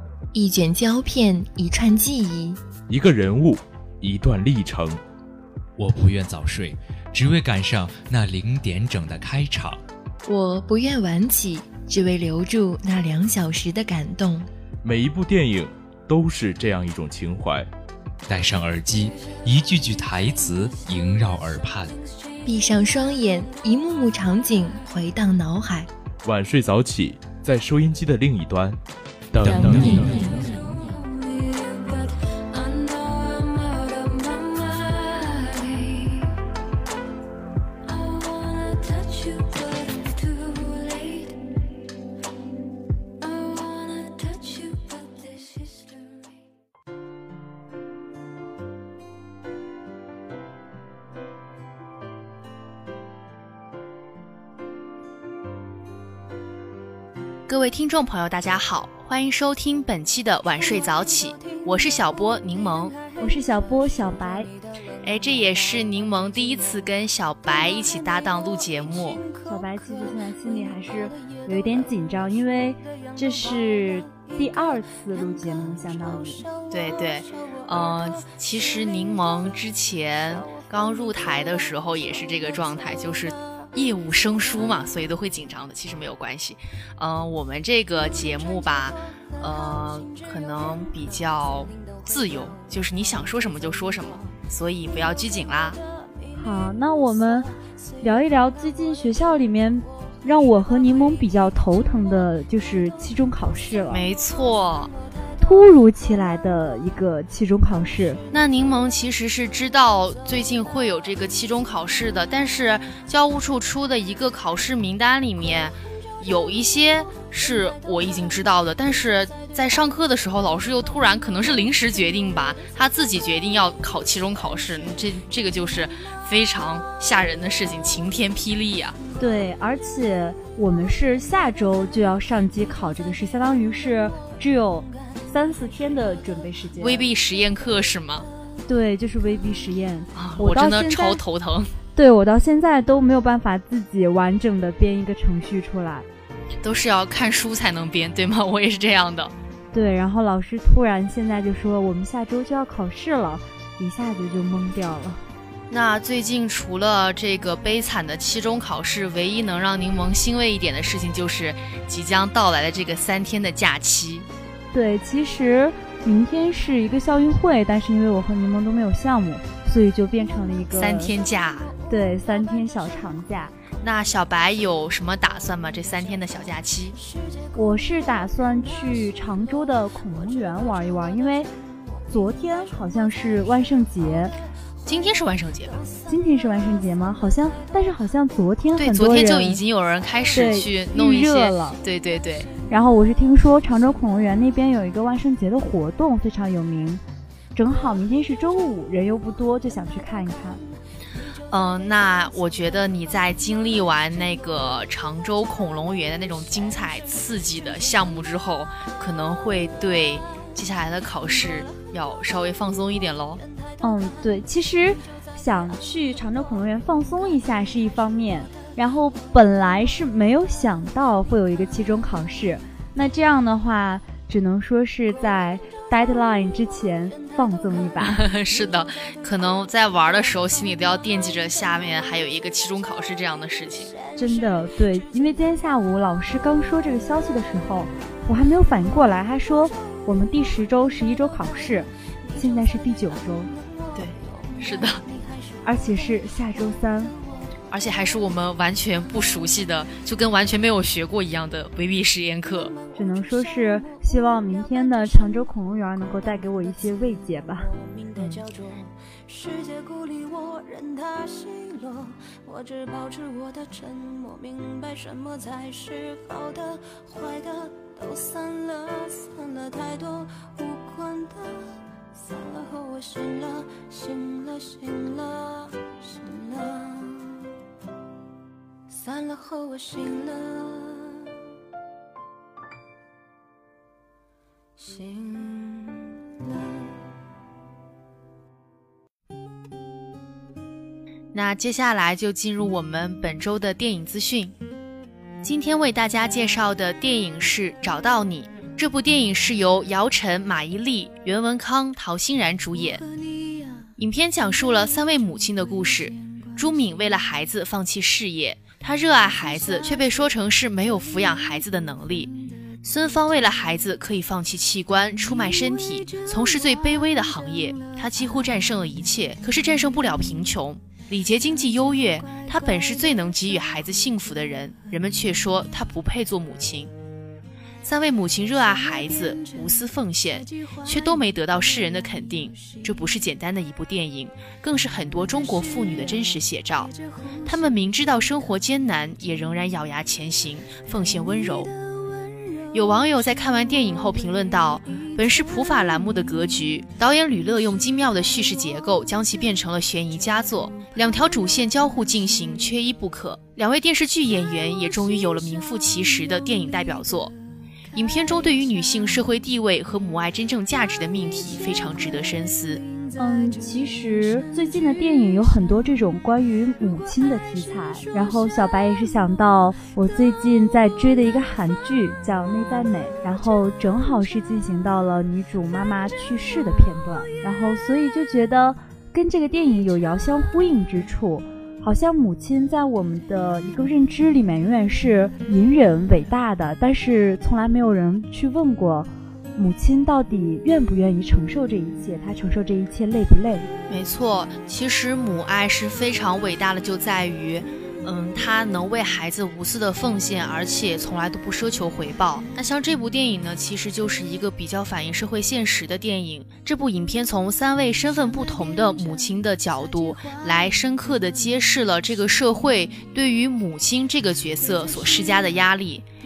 一卷胶片，一串记忆；一个人物，一段历程。我不愿早睡，只为赶上那零点整的开场；我不愿晚起，只为留住那两小时的感动。每一部电影都是这样一种情怀。戴上耳机，一句句台词萦绕耳畔；闭上双眼，一幕幕场景回荡脑海。晚睡早起。在收音机的另一端，等你。各位听众朋友，大家好，欢迎收听本期的晚睡早起，我是小波柠檬，我是小波小白，哎，这也是柠檬第一次跟小白一起搭档录节目。小白其实现在心里还是有一点紧张，因为这是第二次录节目，相当于。对对，嗯，其实柠檬之前刚入台的时候也是这个状态，就是。业务生疏嘛，所以都会紧张的。其实没有关系，嗯，我们这个节目吧，呃，可能比较自由，就是你想说什么就说什么，所以不要拘谨啦。好，那我们聊一聊最近学校里面让我和柠檬比较头疼的就是期中考试了。没错。突如其来的一个期中考试，那柠檬其实是知道最近会有这个期中考试的，但是教务处出的一个考试名单里面，有一些是我已经知道的，但是在上课的时候，老师又突然可能是临时决定吧，他自己决定要考期中考试，这这个就是非常吓人的事情，晴天霹雳呀！对，而且我们是下周就要上机考这个试，相当于是只有。三四天的准备时间，微闭实验课是吗？对，就是微闭实验啊！我真的超头疼。对我到现在都没有办法自己完整的编一个程序出来，都是要看书才能编，对吗？我也是这样的。对，然后老师突然现在就说我们下周就要考试了，一下子就懵掉了。那最近除了这个悲惨的期中考试，唯一能让柠檬欣慰一点的事情就是即将到来的这个三天的假期。对，其实明天是一个校运会，但是因为我和柠檬都没有项目，所以就变成了一个三天假。对，三天小长假。那小白有什么打算吗？这三天的小假期？我是打算去常州的恐龙园玩一玩，因为昨天好像是万圣节。今天是万圣节吧？今天是万圣节吗？好像，但是好像昨天对，昨天就已经有人开始去弄一些了。对对对。然后我是听说常州恐龙园那边有一个万圣节的活动非常有名，正好明天是周五，人又不多，就想去看一看。嗯，那我觉得你在经历完那个常州恐龙园的那种精彩刺激的项目之后，可能会对接下来的考试要稍微放松一点喽。嗯，对，其实想去常州恐龙园放松一下是一方面，然后本来是没有想到会有一个期中考试，那这样的话，只能说是在 deadline 之前放纵一把。是的，可能在玩的时候心里都要惦记着下面还有一个期中考试这样的事情。真的，对，因为今天下午老师刚说这个消息的时候，我还没有反应过来，他说我们第十周十一周考试，现在是第九周。对是的，而且是下周三，而且还是我们完全不熟悉的，就跟完全没有学过一样的微闭实验课。只能说是希望明天的常州恐龙园能够带给我一些慰藉吧。世界孤立我，任它奚落，我只保持我的沉默，明白什么才是好的，坏的都散了，散了太多无关的。散了后我醒了，醒了醒了醒了。散了后我醒了，醒了。那接下来就进入我们本周的电影资讯。今天为大家介绍的电影是《找到你》。这部电影是由姚晨、马伊琍、袁文康、陶欣然主演。影片讲述了三位母亲的故事。朱敏为了孩子放弃事业，她热爱孩子，却被说成是没有抚养孩子的能力。孙芳为了孩子可以放弃器官，出卖身体，从事最卑微的行业，她几乎战胜了一切，可是战胜不了贫穷。李杰经济优越，他本是最能给予孩子幸福的人，人们却说他不配做母亲。三位母亲热爱孩子，无私奉献，却都没得到世人的肯定。这不是简单的一部电影，更是很多中国妇女的真实写照。她们明知道生活艰难，也仍然咬牙前行，奉献温柔。有网友在看完电影后评论道：“本是普法栏目的格局，导演吕乐用精妙的叙事结构将其变成了悬疑佳作。两条主线交互进行，缺一不可。两位电视剧演员也终于有了名副其实的电影代表作。”影片中对于女性社会地位和母爱真正价值的命题非常值得深思。嗯，其实最近的电影有很多这种关于母亲的题材，然后小白也是想到我最近在追的一个韩剧叫《内在美》，然后正好是进行到了女主妈妈去世的片段，然后所以就觉得跟这个电影有遥相呼应之处。好像母亲在我们的一个认知里面永远是隐忍伟大的，但是从来没有人去问过，母亲到底愿不愿意承受这一切？她承受这一切累不累？没错，其实母爱是非常伟大的，就在于。嗯，他能为孩子无私的奉献，而且从来都不奢求回报。那像这部电影呢，其实就是一个比较反映社会现实的电影。这部影片从三位身份不同的母亲的角度，来深刻的揭示了这个社会对于母亲这个角色所施加的压力。